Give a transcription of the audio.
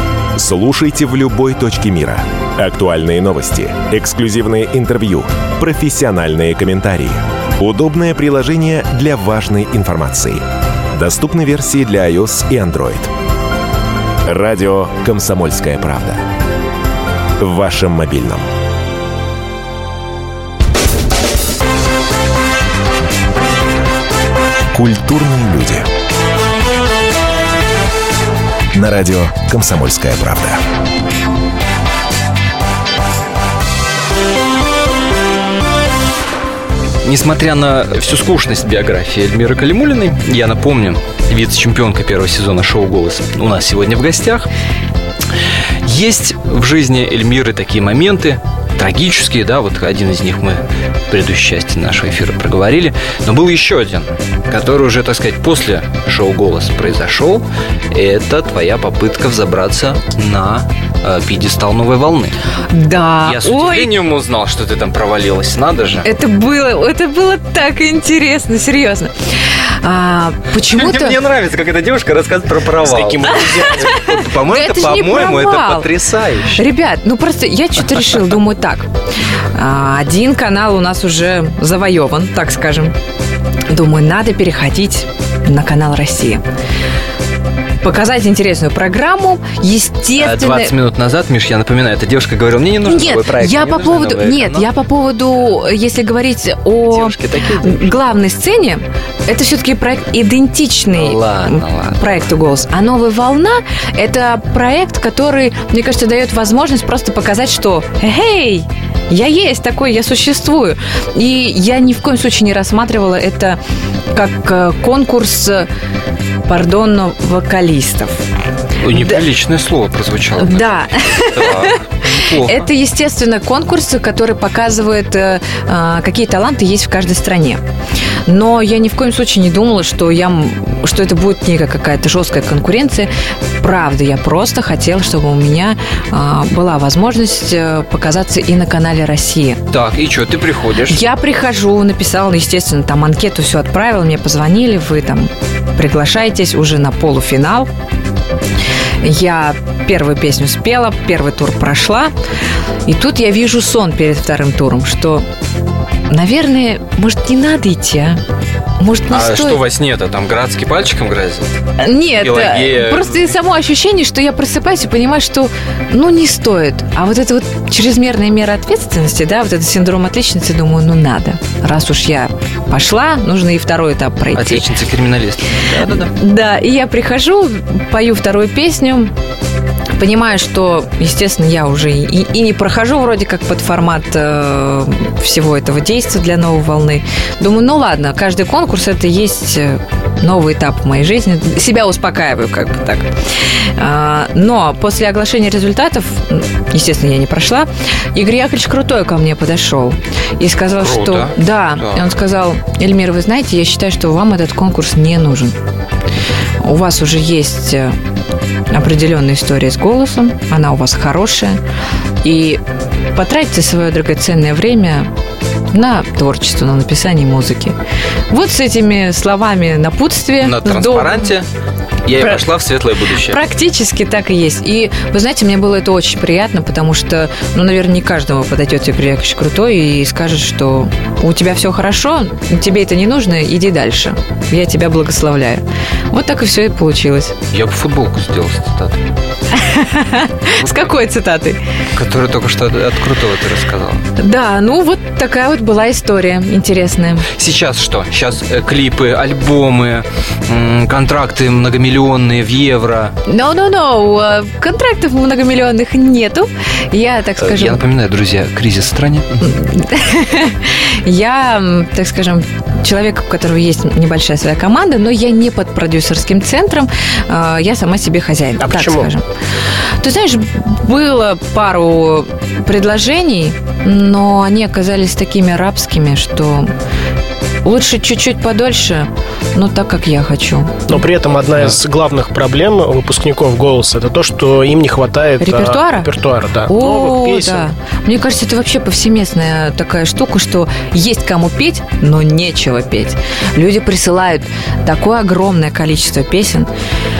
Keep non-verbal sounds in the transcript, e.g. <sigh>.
Слушайте в любой точке мира. Актуальные новости, эксклюзивные интервью, профессиональные комментарии. Удобное приложение для важной информации. Доступны версии для iOS и Android. Радио «Комсомольская правда». В вашем мобильном. Культурные люди. На радио «Комсомольская правда». Несмотря на всю скучность биографии Эльмиры Калимулиной, я напомню, вице-чемпионка первого сезона шоу «Голос» у нас сегодня в гостях. Есть в жизни Эльмиры такие моменты, трагические, да, вот один из них мы в предыдущей части нашего эфира проговорили, но был еще один, который уже, так сказать, после шоу «Голос» произошел. Это твоя попытка взобраться на э, пьедестал новой волны. Да. Я с Ой, удивлением узнал, что ты там провалилась, надо же. это было, это было так интересно, серьезно. А, почему-то... Мне нравится, как эта девушка рассказывает про провал. С. По-моему, это, по-моему, это потрясающе. Ребят, ну просто я что-то решила, думаю так. А, Один канал у нас уже завоеван, так скажем. Думаю, надо переходить на канал Россия. Показать интересную программу, А естественно. 20 минут назад, Миш, я напоминаю, эта девушка говорила, мне не нужен Нет, новый проект. я по поводу, нет, каналы». я по поводу, если говорить о Девушки такие главной сцене, это все-таки проект идентичный Ну, ладно, проекту «Голос». А «Новая волна» — это проект, который, мне кажется, дает возможность просто показать, что «Эй, я есть такой, я существую». И я ни в коем случае не рассматривала это как э, конкурс, пардон, вокалистов. Ой, неприличное слово прозвучало. Да, неплохо. это, естественно, конкурс, который показывает, э, э, какие таланты есть в каждой стране. Но я ни в коем случае не думала, что, я, что это будет некая какая-то жесткая конкуренция. Правда, я просто хотела, чтобы у меня э, была возможность показаться и на канале Россия. Так, и что, ты приходишь? Я прихожу, написала, естественно, там анкету все отправила, мне позвонили, вы там приглашаетесь уже на полуфинал. Я первую песню спела, первый тур прошла. И тут я вижу сон перед вторым туром, что, наверное, может, не надо идти, а? Может, не А стоит? что во сне-то? Там Градский пальчиком грозит? Нет, Пелагея? э, просто и само ощущение, что я просыпаюсь и понимаю, что ну не стоит. А вот это вот чрезмерная мера ответственности, да, вот этот синдром отличницы, думаю, ну надо. Раз уж я пошла, нужно и второй этап пройти. Отличница криминалист. Да-да-да. Да, и я прихожу, пою вторую песню, понимаю, что, естественно, я уже и, и не прохожу вроде как под формат э, всего этого действия для новой волны. Думаю, ну ладно, каждый конкурс это есть э, новый этап в моей жизни. Себя успокаиваю, как бы так. А, но после оглашения результатов, естественно, я не прошла, Игорь Яковлевич Крутой ко мне подошел и сказал, Круто. что... Да, и он сказал, Эльмир, вы знаете, я считаю, что вам этот конкурс не нужен. У вас уже есть э, определенная история с голосом, она у вас хорошая, и потратьте свое драгоценное время на творчество, на написание музыки. Вот с этими словами напутствия. На транспаранте я и Про- пошла в светлое будущее. Практически так и есть. И, вы знаете, мне было это очень приятно, потому что, ну, наверное, не каждому подойдет Игорь Яковлевич Крутой и скажет, что у тебя все хорошо, тебе это не нужно, иди дальше. Я тебя благословляю. Вот так и все и получилось. Я бы футболку сделал с цитатой, <laughs> С какой цитатой? которую только что от, Крутого ты рассказала. Да, ну вот такая вот была история интересная. Сейчас что? Сейчас э, клипы, альбомы, контракты многомиллионные в евро. No-no-no, э, контрактов многомиллионных нету. Я, так Э, скажем, Я напоминаю, друзья, кризис в стране. <laughs> Я, так скажем, человек, у которого есть небольшая своя команда, но я не под продюсерским центром, э, я сама себе хозяин. А так почему? скажем. Ты знаешь, было пару предложений, но они оказались такими рабскими, что Лучше чуть-чуть подольше, но так, как я хочу. Но при этом одна из главных проблем выпускников «Голоса» это то, что им не хватает... а, Репертуара? репертуара, да. О, Новых песен. да. Мне кажется, это вообще повсеместная такая штука, что есть кому петь, но нечего петь. Люди присылают такое огромное количество песен.